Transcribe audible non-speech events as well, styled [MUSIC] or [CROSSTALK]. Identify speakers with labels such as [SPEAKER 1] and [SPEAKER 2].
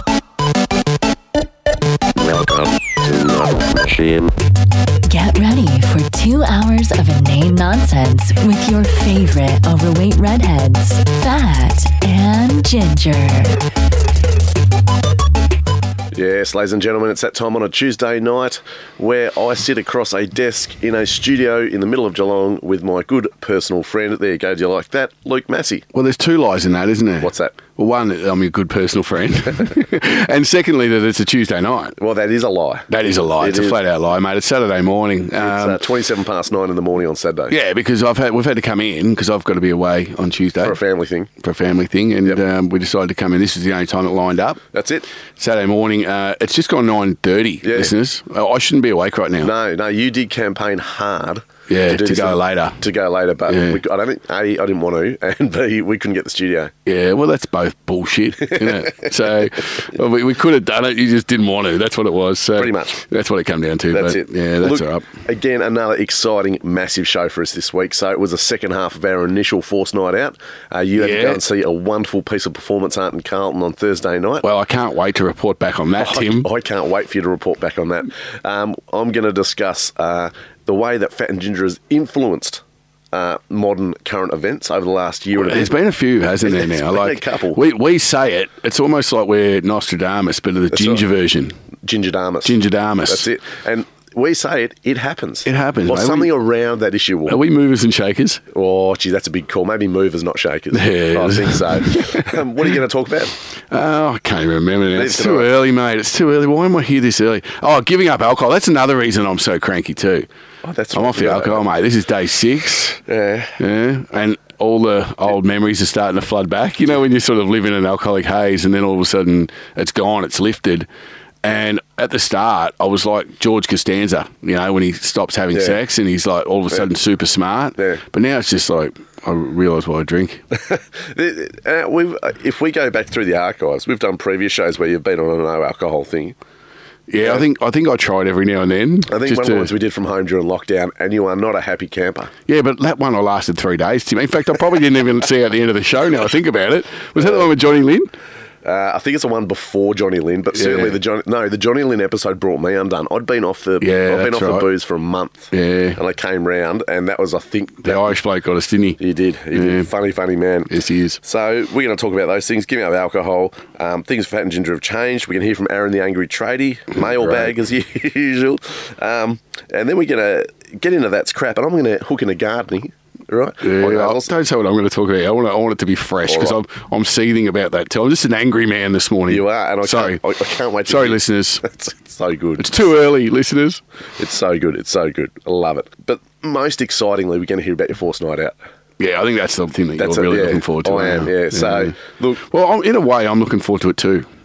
[SPEAKER 1] Welcome to Love Machine.
[SPEAKER 2] Get ready for two hours of inane nonsense with your favorite overweight redheads, Fat and Ginger.
[SPEAKER 3] Yes, ladies and gentlemen, it's that time on a Tuesday night where I sit across a desk in a studio in the middle of Geelong with my good personal friend. There you go, do you like that? Luke Massey.
[SPEAKER 4] Well, there's two lies in that, isn't there?
[SPEAKER 3] What's that?
[SPEAKER 4] Well, one, that I'm your good personal friend, [LAUGHS] and secondly, that it's a Tuesday night.
[SPEAKER 3] Well, that is a lie.
[SPEAKER 4] That is a lie.
[SPEAKER 3] It
[SPEAKER 4] it's
[SPEAKER 3] is.
[SPEAKER 4] a flat out lie, mate. It's Saturday morning.
[SPEAKER 3] It's
[SPEAKER 4] Um,
[SPEAKER 3] uh, 27 past nine in the morning on Saturday
[SPEAKER 4] yeah, because I've had we've had to come in because I've got to be away on Tuesday
[SPEAKER 3] for a family thing.
[SPEAKER 4] for a family thing, and
[SPEAKER 3] Yep.
[SPEAKER 4] um, we decided to come in. This is the only time it lined up.
[SPEAKER 3] That's it.
[SPEAKER 4] Saturday morning. Uh, it's just gone nine thirty,
[SPEAKER 3] Yeah.
[SPEAKER 4] listeners. Uh, I I shouldn't be awake right now.
[SPEAKER 3] No, no, you did campaign hard.
[SPEAKER 4] Yeah,
[SPEAKER 3] do
[SPEAKER 4] to
[SPEAKER 3] this
[SPEAKER 4] go
[SPEAKER 3] in-
[SPEAKER 4] later.
[SPEAKER 3] To go later, but
[SPEAKER 4] Yeah.
[SPEAKER 3] we, I don't think, A, I didn't want to, and B, we couldn't get the studio.
[SPEAKER 4] Yeah, well, that's both bullshit, [LAUGHS] isn't it? so well, we, we could have done it. You just didn't want to. That's what it was. So
[SPEAKER 3] Pretty much.
[SPEAKER 4] That's what it came down to.
[SPEAKER 3] That's
[SPEAKER 4] but,
[SPEAKER 3] it.
[SPEAKER 4] Yeah, that's
[SPEAKER 3] Look,
[SPEAKER 4] all right.
[SPEAKER 3] Again, another exciting, massive show for us this week. So it was the second half of our initial Force Night Out. Uh, you had to go
[SPEAKER 4] Yeah.
[SPEAKER 3] and see a wonderful piece of performance art in Carlton on Thursday night.
[SPEAKER 4] Well, I can't wait to report back on
[SPEAKER 3] [LAUGHS]
[SPEAKER 4] that,
[SPEAKER 3] I,
[SPEAKER 4] Tim.
[SPEAKER 3] I can't wait for you to report back on that. Um, I'm going to discuss uh, the way that Fat and Ginger has influenced uh, modern current events over the last year and a
[SPEAKER 4] There's
[SPEAKER 3] bit.
[SPEAKER 4] been a few, hasn't
[SPEAKER 3] [LAUGHS]
[SPEAKER 4] there?
[SPEAKER 3] There's
[SPEAKER 4] Now,
[SPEAKER 3] been a
[SPEAKER 4] like
[SPEAKER 3] couple.
[SPEAKER 4] we we say it, it's almost like we're Nostradamus, but of the ginger
[SPEAKER 3] right.
[SPEAKER 4] version.
[SPEAKER 3] Ginger Damas.
[SPEAKER 4] Gingerdamus.
[SPEAKER 3] That's it. And we say it, it happens.
[SPEAKER 4] It happens,
[SPEAKER 3] Or
[SPEAKER 4] mate.
[SPEAKER 3] something
[SPEAKER 4] We-
[SPEAKER 3] around that issue will
[SPEAKER 4] Are we movers and shakers?
[SPEAKER 3] Oh, gee, that's a big call. Maybe movers, not shakers.
[SPEAKER 4] [LAUGHS] Yeah.
[SPEAKER 3] I think so. um, what are you going to talk about?
[SPEAKER 4] Oh, I can't even remember now.
[SPEAKER 3] Neither
[SPEAKER 4] It's
[SPEAKER 3] can
[SPEAKER 4] too
[SPEAKER 3] I.
[SPEAKER 4] early, mate. It's too early. Why am I here this early? Oh, giving up alcohol. That's another reason I'm so cranky too.
[SPEAKER 3] Oh, that's
[SPEAKER 4] I'm off the
[SPEAKER 3] right.
[SPEAKER 4] alcohol, mate. This is day six.
[SPEAKER 3] Yeah.
[SPEAKER 4] Yeah, and all the old memories are starting to flood back. You know, when you sort of live in an alcoholic haze and then all of a sudden it's gone, it's lifted. And at the start, I was like George Costanza, you know, when he stops having
[SPEAKER 3] Yeah.
[SPEAKER 4] sex and he's like all of a sudden super smart.
[SPEAKER 3] Yeah.
[SPEAKER 4] But now it's just like, I realise why I drink.
[SPEAKER 3] [LAUGHS] Uh, we've, uh, if we go back through the archives, we've done previous shows where you've been on a no alcohol thing.
[SPEAKER 4] Yeah, I think I think I tried every now and then.
[SPEAKER 3] I think
[SPEAKER 4] just
[SPEAKER 3] one of the
[SPEAKER 4] to-
[SPEAKER 3] ones we did from home during lockdown, and you are not a happy camper.
[SPEAKER 4] Yeah, but that one I lasted three days. Tim. In fact, I probably didn't even see out the end of the show. Now I think about it, was that the one with Johnny Lynn?
[SPEAKER 3] Uh, I think it's the one before Johnny Lynn, but certainly
[SPEAKER 4] Yeah.
[SPEAKER 3] the Johnny no the Johnny Lynn episode brought me undone. I'd been off the
[SPEAKER 4] Yeah,
[SPEAKER 3] I'd been
[SPEAKER 4] that's
[SPEAKER 3] off the
[SPEAKER 4] right.
[SPEAKER 3] booze for a month,
[SPEAKER 4] Yeah.
[SPEAKER 3] and I came round, and that was I think
[SPEAKER 4] The Irish bloke got us, didn't he?
[SPEAKER 3] He did. He
[SPEAKER 4] Yeah.
[SPEAKER 3] did. Funny, funny man.
[SPEAKER 4] Yes, he is.
[SPEAKER 3] So we're going to talk about those things. Giving up alcohol, um, things Fat and Ginger have changed. We're going to hear from Aaron the Angry Tradie, mailbag as [LAUGHS] usual, um, and then we're going to get into that's crap. And I'm going to hook into gardening, right?
[SPEAKER 4] Yeah,
[SPEAKER 3] Like,
[SPEAKER 4] I-
[SPEAKER 3] I'll-
[SPEAKER 4] don't say what I'm going to talk about. I want, I want it to be fresh
[SPEAKER 3] All
[SPEAKER 4] because
[SPEAKER 3] right.
[SPEAKER 4] I'm, I'm seething about that. Too. I'm just an angry man this morning.
[SPEAKER 3] you are, and I
[SPEAKER 4] sorry.
[SPEAKER 3] Can't, I, I can't wait. To
[SPEAKER 4] sorry,
[SPEAKER 3] hear-
[SPEAKER 4] listeners.
[SPEAKER 3] [LAUGHS] It's, it's so good.
[SPEAKER 4] It's too early, listeners.
[SPEAKER 3] It's so good. It's so good. I love it. But most excitingly, we're going to hear about your force night out.
[SPEAKER 4] Yeah, I think that's something that
[SPEAKER 3] That's
[SPEAKER 4] you're
[SPEAKER 3] it,
[SPEAKER 4] really
[SPEAKER 3] yeah.
[SPEAKER 4] looking forward to.
[SPEAKER 3] I am, yeah. So, look-
[SPEAKER 4] well, I'm, in a way, I'm looking forward to it too.